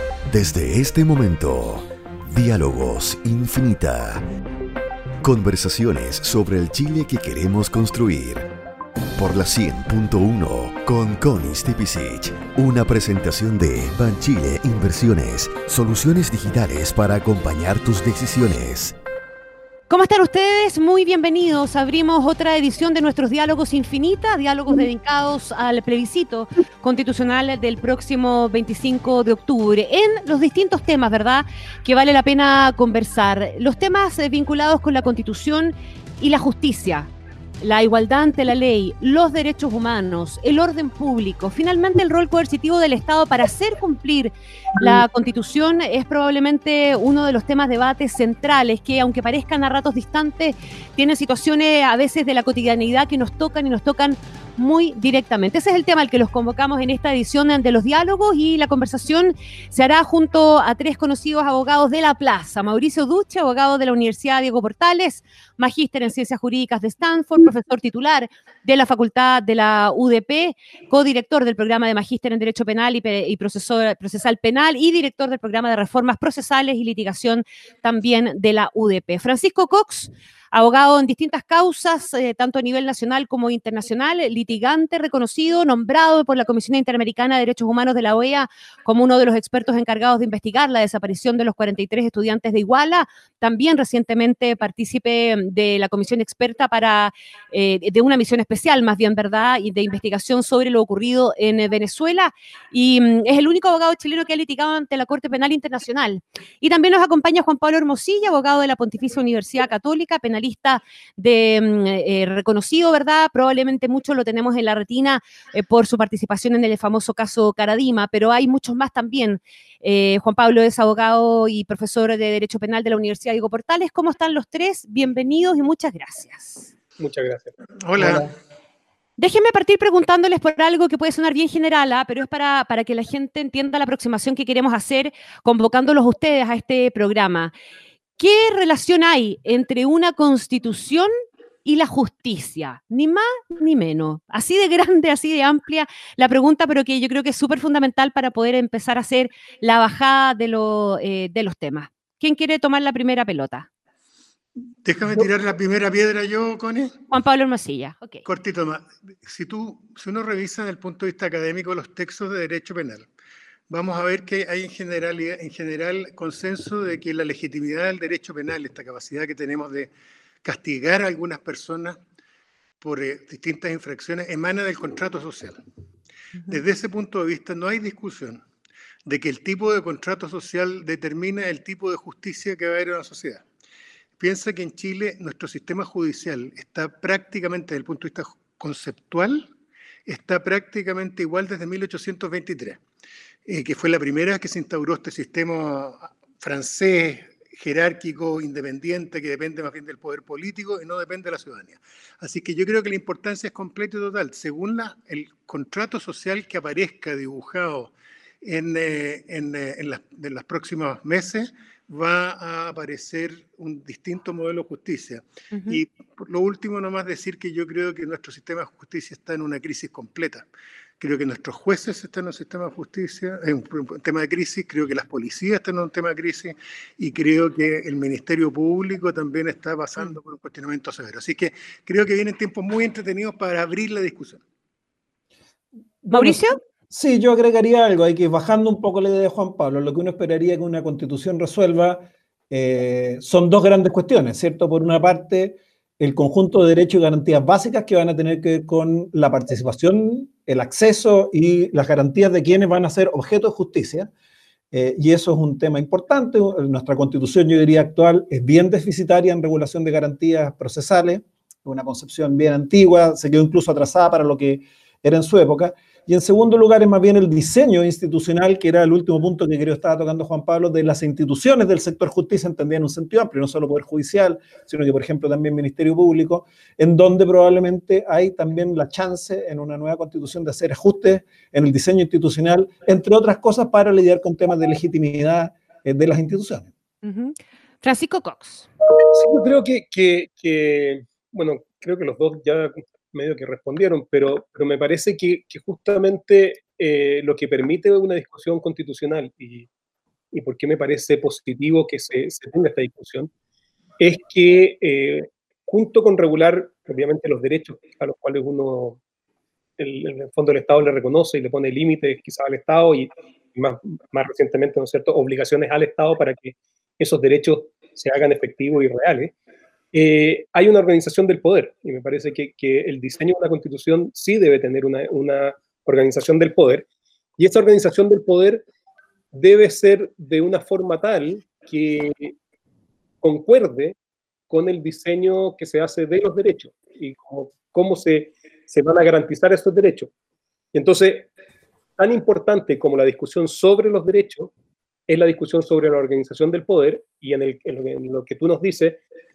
Desde este momento, Diálogos Infinita. Conversaciones sobre el Chile que queremos construir. Por la 100.1 con Connie. Una presentación de Banchile Inversiones. Soluciones digitales para acompañar tus decisiones. ¿Cómo están ustedes? Muy bienvenidos. Abrimos otra edición de nuestros Diálogos Infinita, diálogos dedicados al plebiscito constitucional del próximo 25 de octubre, en los distintos temas, ¿verdad?, que vale la pena conversar. Los temas eh, vinculados con la constitución y la justicia la igualdad ante la ley, los derechos humanos, el orden público, finalmente el rol coercitivo del Estado para hacer cumplir la Constitución es probablemente uno de los temas de debate centrales que, aunque parezcan a ratos distantes, tienen situaciones a veces de la cotidianidad que nos tocan y nos tocan muy directamente. Ese es el tema al que los convocamos en esta edición de los diálogos y la conversación se hará junto a tres conocidos abogados de la plaza. Mauricio Duche, abogado de la Universidad Diego Portales, magíster en Ciencias Jurídicas de Stanford, profesor titular de la Facultad de la UDP, codirector del programa de magíster en Derecho Penal y, y procesal penal y director del programa de reformas procesales y litigación también de la UDP. Francisco Cox, abogado en distintas causas, eh, tanto a nivel nacional como internacional, litigante reconocido, nombrado por la Comisión Interamericana de Derechos Humanos de la OEA como uno de los expertos encargados de investigar la desaparición de los 43 estudiantes de Iguala, también recientemente partícipe de la Comisión Experta para, eh, de una misión especial, más bien, ¿verdad?, y de investigación sobre lo ocurrido en Venezuela, y mm, es el único abogado chileno que ha litigado ante la Corte Penal Internacional. Y también nos acompaña Juan Pablo Hermosilla, abogado de la Pontificia Universidad Católica, penal lista de mm, eh, reconocido, ¿verdad? Probablemente mucho lo tenemos en la retina eh, por su participación en el famoso caso Caradima, pero hay muchos más también. Eh, Juan Pablo es abogado y profesor de Derecho Penal de la Universidad Diego Portales. ¿Cómo están los tres? Bienvenidos y muchas gracias. Muchas gracias. Hola. Déjenme partir preguntándoles por algo que puede sonar bien general, ¿ah? pero es para, para que la gente entienda la aproximación que queremos hacer convocándolos a ustedes a este programa. ¿Qué relación hay entre una constitución y la justicia? Ni más ni menos. Así de grande, así de amplia la pregunta, pero que yo creo que es súper fundamental para poder empezar a hacer la bajada de, eh, de los temas. ¿Quién quiere tomar la primera pelota? Déjame tirar la primera piedra yo, Connie. Juan Pablo Hermosilla. Cortito más. Si, tú, si uno revisa desde el punto de vista académico los textos de derecho penal, vamos a ver que hay en general, en general consenso de que la legitimidad del derecho penal, esta capacidad que tenemos de castigar a algunas personas por eh, distintas infracciones, emana del contrato social. Desde ese punto de vista no hay discusión de que el tipo de contrato social determina el tipo de justicia que va a haber en la sociedad. Piensa que en Chile nuestro sistema judicial está prácticamente, desde el punto de vista conceptual, está prácticamente igual desde 1823. Eh, que fue la primera que se instauró este sistema francés jerárquico, independiente, que depende más bien del poder político y no depende de la ciudadanía. Así que yo creo que la importancia es completa y total. Según la, el contrato social que aparezca dibujado en, eh, en, eh, en, las, en los próximos meses, va a aparecer un distinto modelo de justicia. Y por lo último, nomás decir que yo creo que nuestro sistema de justicia está en una crisis completa. Creo que nuestros jueces están en un sistema de justicia, en un tema de crisis, creo que las policías están en un tema de crisis y creo que el Ministerio Público también está pasando mm. por un cuestionamiento severo. Así que creo que vienen tiempos muy entretenidos para abrir la discusión. Mauricio. Sí, yo agregaría algo, hay que bajando un poco la idea de Juan Pablo, lo que uno esperaría que una constitución resuelva eh, son dos grandes cuestiones, ¿cierto? Por una parte, el conjunto de derechos y garantías básicas que van a tener que ver con la participación, el acceso y las garantías de quienes van a ser objeto de justicia. Eh, y eso es un tema importante. Nuestra constitución, yo diría, actual es bien deficitaria en regulación de garantías procesales, una concepción bien antigua, se quedó incluso atrasada para lo que era en su época. Y en segundo lugar es más bien el diseño institucional, que era el último punto que creo estaba tocando Juan Pablo, de las instituciones del sector justicia, entendida en un sentido amplio, no solo Poder Judicial, sino que, por ejemplo, también Ministerio Público, en donde probablemente hay también la chance en una nueva constitución de hacer ajustes en el diseño institucional, entre otras cosas, para lidiar con temas de legitimidad eh, de las instituciones. Francisco Cox. yo creo que, que, bueno, creo que los dos ya medio que respondieron, pero, pero me parece que, justamente eh, lo que permite una discusión constitucional y, y por qué me parece positivo que se, tenga esta discusión, es que eh, junto con regular, obviamente, los derechos a los cuales uno, el, el fondo del Estado le reconoce y le pone límites quizás al Estado y, más, más recientemente, ¿no es cierto?, obligaciones al Estado para que esos derechos se hagan efectivos y reales, eh, hay una organización del poder y me parece que, que, el diseño de una constitución sí debe tener una, una organización del poder y esa organización del poder debe ser de una forma tal que concuerde con el diseño que se hace de los derechos y cómo, cómo se, se van a garantizar estos derechos. Y entonces, tan importante como la discusión sobre los derechos es la discusión sobre la organización del poder y en, el, en lo que tú nos dices,